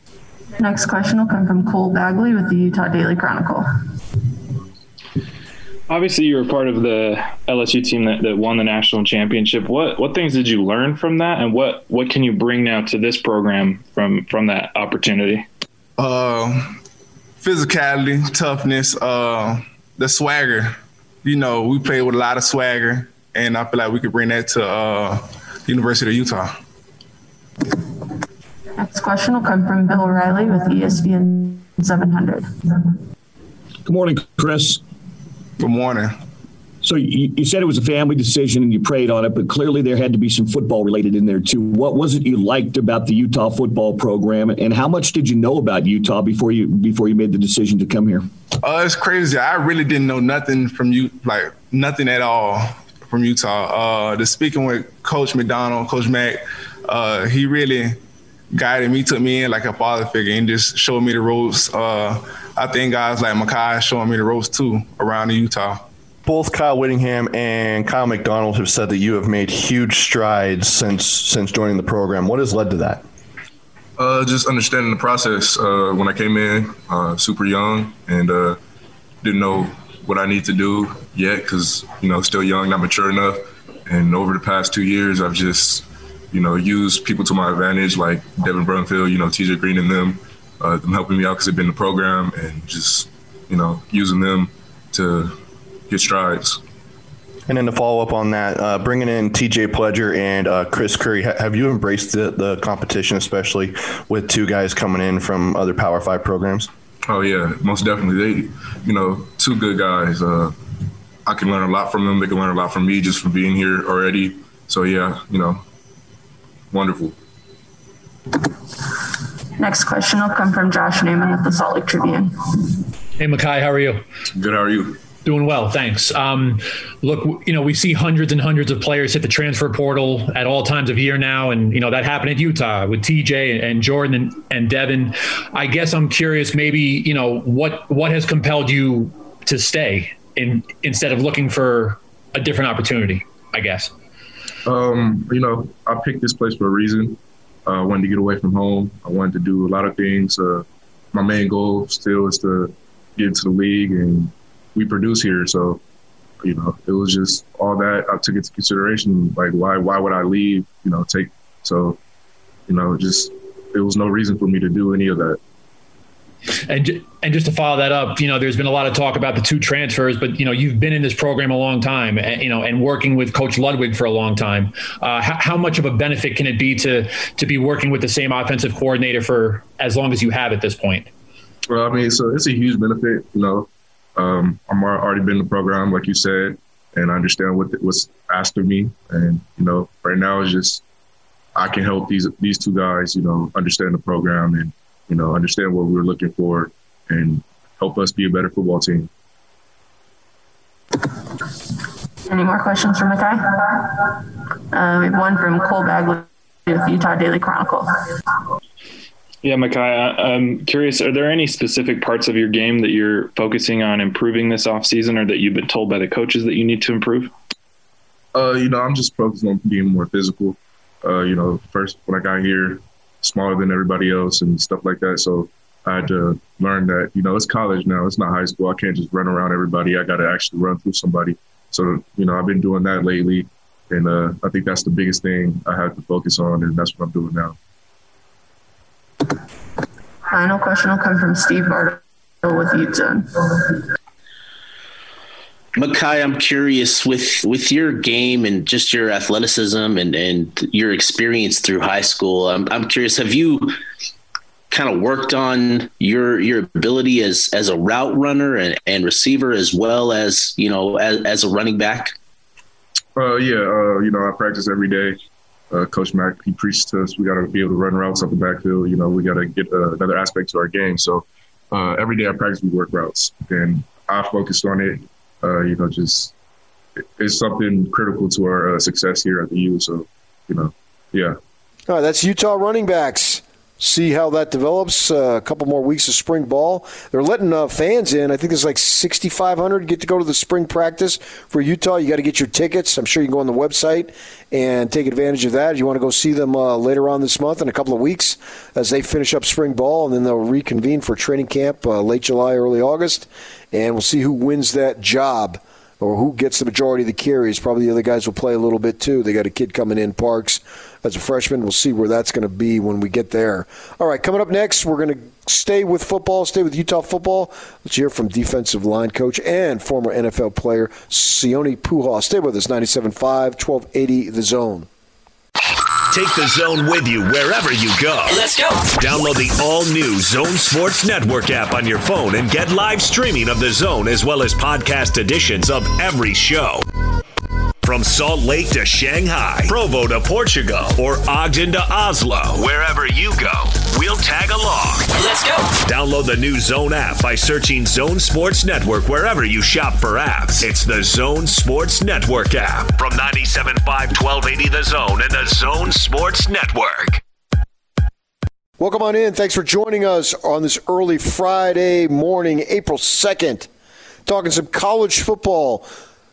Next question will come from Cole Bagley with the Utah Daily Chronicle. Obviously, you were part of the LSU team that, that won the national championship. What what things did you learn from that, and what what can you bring now to this program from from that opportunity? Uh, physicality, toughness, uh, the swagger. You know, we played with a lot of swagger, and I feel like we could bring that to uh, University of Utah. Next question will come from Bill Riley with ESPN 700. Good morning, Chris. Good morning. So you, you, said it was a family decision and you prayed on it, but clearly there had to be some football related in there too. What was it you liked about the Utah football program, and how much did you know about Utah before you before you made the decision to come here? Uh, it's crazy. I really didn't know nothing from you, like nothing at all from Utah. Uh, the speaking with Coach McDonald, Coach Mack, uh, he really guided me, took me in like a father figure, and just showed me the ropes. Uh, I think guys like Makai showing me the ropes too around Utah. Both Kyle Whittingham and Kiel McDonald have said that you have made huge strides since since joining the program. What has led to that? Uh, just understanding the process. Uh, when I came in, uh, super young, and uh, didn't know what I need to do yet because you know still young, not mature enough. And over the past two years, I've just you know used people to my advantage, like Devin Brumfield, you know TJ Green, and them uh, them helping me out because they've been in the program and just you know using them to get strides. And then to follow up on that, uh, bringing in TJ Pledger and uh, Chris Curry, ha- have you embraced the, the competition, especially with two guys coming in from other Power Five programs? Oh yeah, most definitely. They, you know, two good guys. Uh, I can learn a lot from them. They can learn a lot from me just from being here already. So yeah, you know, wonderful. Next question will come from Josh Newman with the Salt Lake Tribune. Hey, Makai, how are you? Good. How are you? Doing well, thanks. Um, look, you know, we see hundreds and hundreds of players hit the transfer portal at all times of year now, and you know that happened at Utah with TJ and Jordan and, and Devin. I guess I'm curious, maybe you know what what has compelled you to stay in instead of looking for a different opportunity. I guess. Um, you know, I picked this place for a reason. Uh, I wanted to get away from home. I wanted to do a lot of things. Uh, my main goal still is to get into the league, and we produce here. So, you know, it was just all that I took into consideration. Like, why why would I leave? You know, take so, you know, just there was no reason for me to do any of that. And and just to follow that up, you know, there's been a lot of talk about the two transfers, but you know, you've been in this program a long time, and, you know, and working with Coach Ludwig for a long time. Uh, how, how, much of a benefit can it be to to be working with the same offensive coordinator for as long as you have at this point? Well, I mean, so it's a huge benefit. You know, um, I'm already been in the program, like you said, and I understand what what's asked of me, and you know, right now it's just I can help these these two guys, you know, understand the program and you know, understand what we are looking for and help us be a better football team. Any more questions Makai? Uh, we have one from Cole Bagley with Utah Daily Chronicle. Yeah, Makai, I'm curious, are there any specific parts of your game that you're focusing on improving this offseason or that you've been told by the coaches that you need to improve? Uh, you know, I'm just focused on being more physical. Uh, you know, first when I got here, smaller than everybody else and stuff like that. So I had to learn that, you know, it's college now. It's not high school. I can't just run around everybody. I got to actually run through somebody. So, you know, I've been doing that lately. And uh, I think that's the biggest thing I have to focus on. And that's what I'm doing now. Final question will come from Steve Bartle with Ute Zone. Makai, I'm curious with with your game and just your athleticism and and your experience through high school. I'm I'm curious. Have you kind of worked on your your ability as as a route runner and, and receiver as well as you know as, as a running back? Uh, yeah, uh, you know I practice every day. Uh, Coach Mack he preached to us we got to be able to run routes up the backfield. You know we got to get uh, another aspect to our game. So uh, every day I practice we work routes and I focused on it uh, you know, just it's something critical to our uh, success here at the U. So, you know, yeah. All right, that's Utah running backs. See how that develops. Uh, a couple more weeks of spring ball. They're letting uh, fans in. I think it's like 6,500 get to go to the spring practice for Utah. You got to get your tickets. I'm sure you can go on the website and take advantage of that. You want to go see them uh, later on this month in a couple of weeks as they finish up spring ball, and then they'll reconvene for training camp uh, late July, early August, and we'll see who wins that job or who gets the majority of the carries. Probably the other guys will play a little bit too. They got a kid coming in, Parks, as a freshman. We'll see where that's going to be when we get there. All right, coming up next, we're going to stay with football, stay with Utah football. Let's hear from defensive line coach and former NFL player Sione Po'uha. Stay with us, 97.5, 1280 The Zone. Take the zone with you wherever you go. Let's go. Download the all new Zone Sports Network app on your phone and get live streaming of the zone as well as podcast editions of every show. From Salt Lake to Shanghai, Provo to Portugal, or Ogden to Oslo, wherever you go, we'll tag along. Let's go. Download the new Zone app by searching Zone Sports Network wherever you shop for apps. It's the Zone Sports Network app from 97.5 1280 The Zone and the Zone Sports Network. Welcome on in. Thanks for joining us on this early Friday morning, April 2nd. Talking some college football.